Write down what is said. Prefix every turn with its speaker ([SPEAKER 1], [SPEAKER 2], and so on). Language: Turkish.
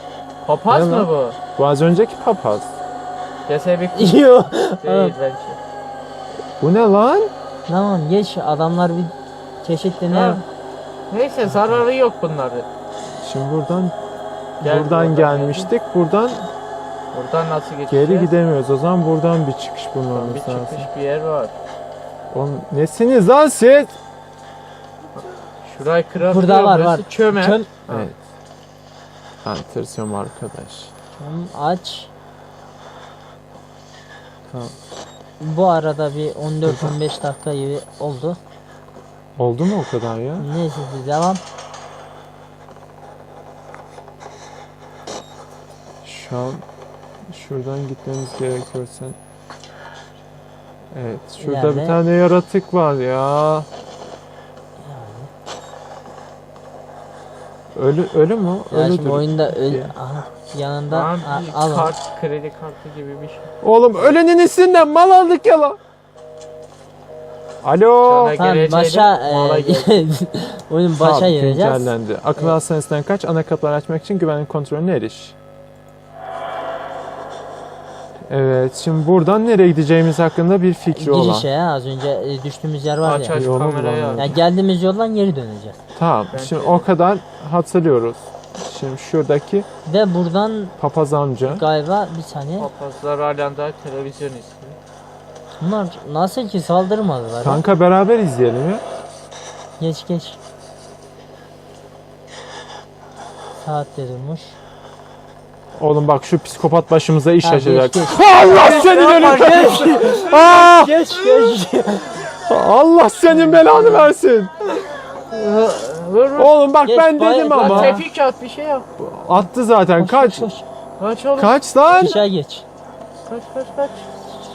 [SPEAKER 1] Papaz
[SPEAKER 2] Ne
[SPEAKER 1] mı bu?
[SPEAKER 2] Bu az önceki papaz.
[SPEAKER 3] Yok.
[SPEAKER 1] değil bence.
[SPEAKER 2] Bu ne lan?
[SPEAKER 3] Tamam geç adamlar bir çeşitli ne
[SPEAKER 1] Ha. Neyse zararı yok bunların.
[SPEAKER 2] Şimdi buradan
[SPEAKER 1] Gel,
[SPEAKER 2] buradan
[SPEAKER 1] oradan
[SPEAKER 2] gelmiştik. Buradan
[SPEAKER 1] Buradan nasıl geçeceğiz?
[SPEAKER 2] geri gidemiyoruz. O zaman buradan bir çıkış
[SPEAKER 1] Buradan
[SPEAKER 2] bulmamız
[SPEAKER 1] Bir
[SPEAKER 2] lazım.
[SPEAKER 1] çıkış bir yer var.
[SPEAKER 2] Oğlum nesiniz lan siz?
[SPEAKER 1] Şurayı kırabiliyor
[SPEAKER 3] Burada var, var.
[SPEAKER 1] Çömel.
[SPEAKER 3] Çöm.
[SPEAKER 2] Evet. Ben tırsıyorum arkadaş.
[SPEAKER 3] Tamam, aç.
[SPEAKER 2] Tamam.
[SPEAKER 3] Bu arada bir 14-15 dakika gibi oldu.
[SPEAKER 2] Oldu mu o kadar ya?
[SPEAKER 3] Neyse devam.
[SPEAKER 2] Şu an şuradan gitmemiz gerekiyorsa. Evet, şurada bir
[SPEAKER 3] İlerle.
[SPEAKER 2] tane yaratık var ya. Ölü ölü mü?
[SPEAKER 3] Ya şimdi
[SPEAKER 2] Ölüdür.
[SPEAKER 3] oyunda öl. Aha, yanında
[SPEAKER 1] Tamam,
[SPEAKER 3] a-
[SPEAKER 1] bir
[SPEAKER 3] alın.
[SPEAKER 1] kart, kredi kartı gibi bir şey.
[SPEAKER 2] Oğlum ölenin üstünden mal aldık ya lan. Alo.
[SPEAKER 1] Sana
[SPEAKER 3] Tamam başa
[SPEAKER 1] mala
[SPEAKER 3] e,
[SPEAKER 1] gel.
[SPEAKER 3] oyun başa
[SPEAKER 2] Tamam,
[SPEAKER 3] gireceğiz.
[SPEAKER 2] güncellendi. Akıl hastanesinden kaç ana kapıları açmak için güvenlik kontrolüne eriş. Evet, şimdi buradan nereye gideceğimiz hakkında bir fikri olan.
[SPEAKER 3] Girişe ya az önce e, düştüğümüz yer var
[SPEAKER 1] Aç
[SPEAKER 3] ya.
[SPEAKER 1] aç
[SPEAKER 2] Yolu
[SPEAKER 1] kamerayı
[SPEAKER 2] bulamıyorum.
[SPEAKER 1] aç.
[SPEAKER 3] Ya geldiğimiz yoldan geri döneceğiz.
[SPEAKER 2] Tamam, şimdi o kadar hatırlıyoruz. Şimdi şuradaki
[SPEAKER 3] Ve buradan
[SPEAKER 2] papaz amca.
[SPEAKER 3] galiba bir saniye.
[SPEAKER 1] Papazlar halen daha televizyon izliyor.
[SPEAKER 3] Bunlar nasıl ki saldırmadılar. ya?
[SPEAKER 2] Kanka beraber izleyelim ya.
[SPEAKER 3] Geç geç. Saat de durmuş.
[SPEAKER 2] Oğlum bak şu psikopat başımıza iş açacak. Allah senin önünü kahretsin. Aa!
[SPEAKER 3] Geç geç.
[SPEAKER 2] Allah senin belanı versin.
[SPEAKER 1] Vur vur.
[SPEAKER 2] Oğlum bak
[SPEAKER 3] Geç,
[SPEAKER 2] ben
[SPEAKER 3] bay-
[SPEAKER 2] dedim
[SPEAKER 3] bay-
[SPEAKER 2] ama.
[SPEAKER 1] Tepki at bir şey yap.
[SPEAKER 2] Attı zaten. Kaç.
[SPEAKER 1] Kaç oğlum.
[SPEAKER 2] Kaç lan.
[SPEAKER 3] Aşağı geç.
[SPEAKER 1] Kaç kaç kaç.